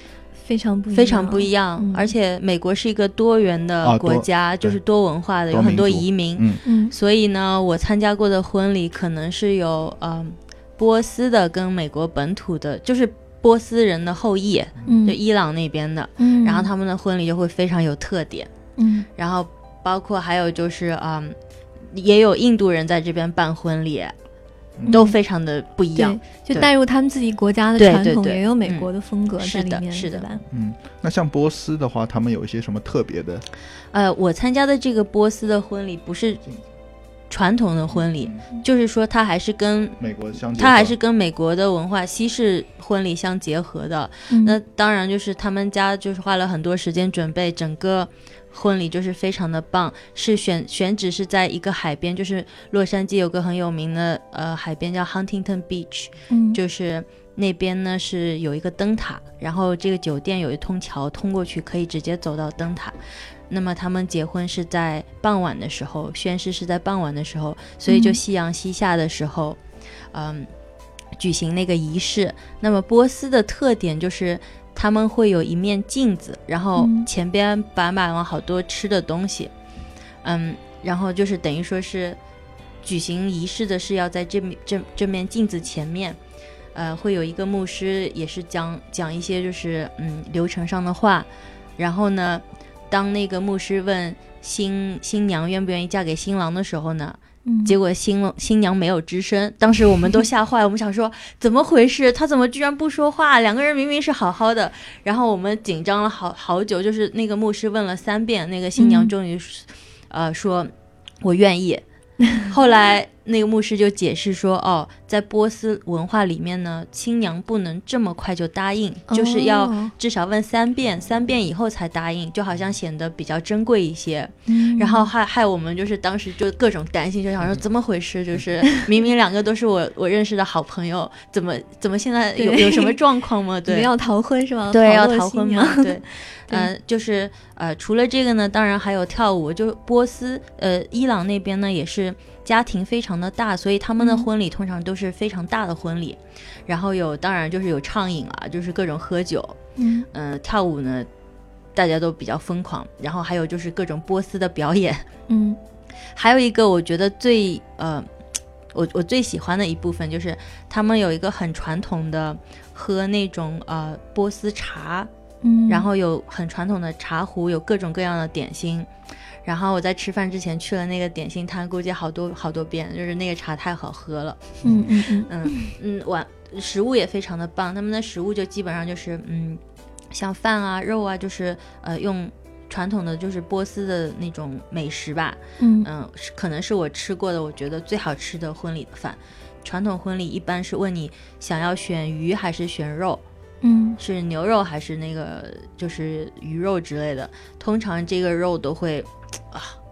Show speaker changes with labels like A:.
A: 非常不一样
B: 非常不一样。
A: 嗯
B: 而且美国是一个多元的国家，就是多文化的，有很多移民，
C: 嗯
A: 嗯
B: 所以呢，我参加过的婚礼可能是有嗯、波斯的跟美国本土的，就是波斯人的后裔，
A: 嗯
B: 就伊朗那边的，
A: 嗯，
B: 然后他们的婚礼就会非常有特点，
A: 嗯
B: 然后包括还有就是嗯。也有印度人在这边办婚礼，
C: 嗯
B: 都非常的不一样。，
A: 就带入他们自己国家的传统，
B: 对对
A: 也有美
B: 嗯
A: 国的风格在
B: 是
A: 里面，
B: 的是的
A: 吧？
C: 嗯，那像波斯的话，他们有一些什么特别的？
B: 呃，我参加的这个波斯的婚礼不是传统的婚礼，就是说它还是跟
C: 美国相
B: 它还是跟美国的文化西式婚礼相结合的。
A: 嗯
B: 那当然就是他们家就是花了很多时间准备整个婚礼，就是非常的棒。是选选址是在一个海边，就是洛杉矶有个很有名的呃海边叫 Huntington Beach，
A: 嗯
B: 就是那边呢是有一个灯塔，然后这个酒店有一通桥通过去可以直接走到灯塔。那么他们结婚是在傍晚的时候，宣誓是在傍晚的时候，所以就
A: 嗯
B: 夕阳西下的时候，嗯，举行那个仪式。那么波斯的特点就是他们会有一面镜子，然后
A: 嗯。
B: 前边摆满了好多吃的东西，嗯，然后就是等于说是举行仪式的是要在这面这这面镜子前面。呃，会有一个牧师，也是讲讲一些就是嗯流程上的话，然后呢，当那个牧师问新新娘愿不愿意嫁给新郎的时候呢，
A: 嗯
B: 结果新新娘没有吱声，当时我们都吓坏了，我们想说怎么回事？他怎么居然不说话？两个人明明是好好的，然后我们紧张了好好久，就是那个牧师问了三遍，那个新娘
A: 嗯
B: 终于、呃说我愿意。后来那个牧师就解释说，哦，在波斯文化里面呢，新娘不能这么快就答应，就是要
A: 哦
B: 至少问三遍，三遍以后才答应，就好像显得比较珍贵一些。
A: 嗯
B: 然后害害我们就是当时就各种担心，就想说怎么回事？就是 明明两个都是我我认识的好朋友，怎么怎么现在有有什么状况吗？对，
A: 要逃婚是吗？
B: 对要逃婚吗？对，呃，就是呃，除了这个呢，当然还有跳舞。就波斯呃伊朗那边呢，也是家庭非常的大，所以他们的
A: 嗯
B: 婚礼通常都是非常大的婚礼。然后有当然就是有畅饮啊，就是各种喝酒，
A: 嗯
B: 嗯、跳舞呢。大家都比较疯狂，然后还有就是各种波斯的表演，
A: 嗯
B: 还有一个我觉得最呃，我我最喜欢的一部分就是他们有一个很传统的喝那种呃波斯茶，
A: 嗯，
B: 然后有很传统的茶壶，有各种各样的点心。然后我在吃饭之前去了那个点心摊，估计好多好多遍，就是那个茶太好喝了。
A: 嗯嗯嗯。
B: 嗯嗯，晚食物也非常的棒，他们的食物就基本上就是嗯，像饭啊、肉啊，就是呃用传统的就是波斯的那种美食吧，
A: 嗯。
B: 可能是我吃过的我觉得最好吃的婚礼的饭。传统婚礼一般是问你想要选鱼还是选肉，
A: 嗯。
B: 是牛肉还是那个就是鱼肉之类的，通常这个肉都会啊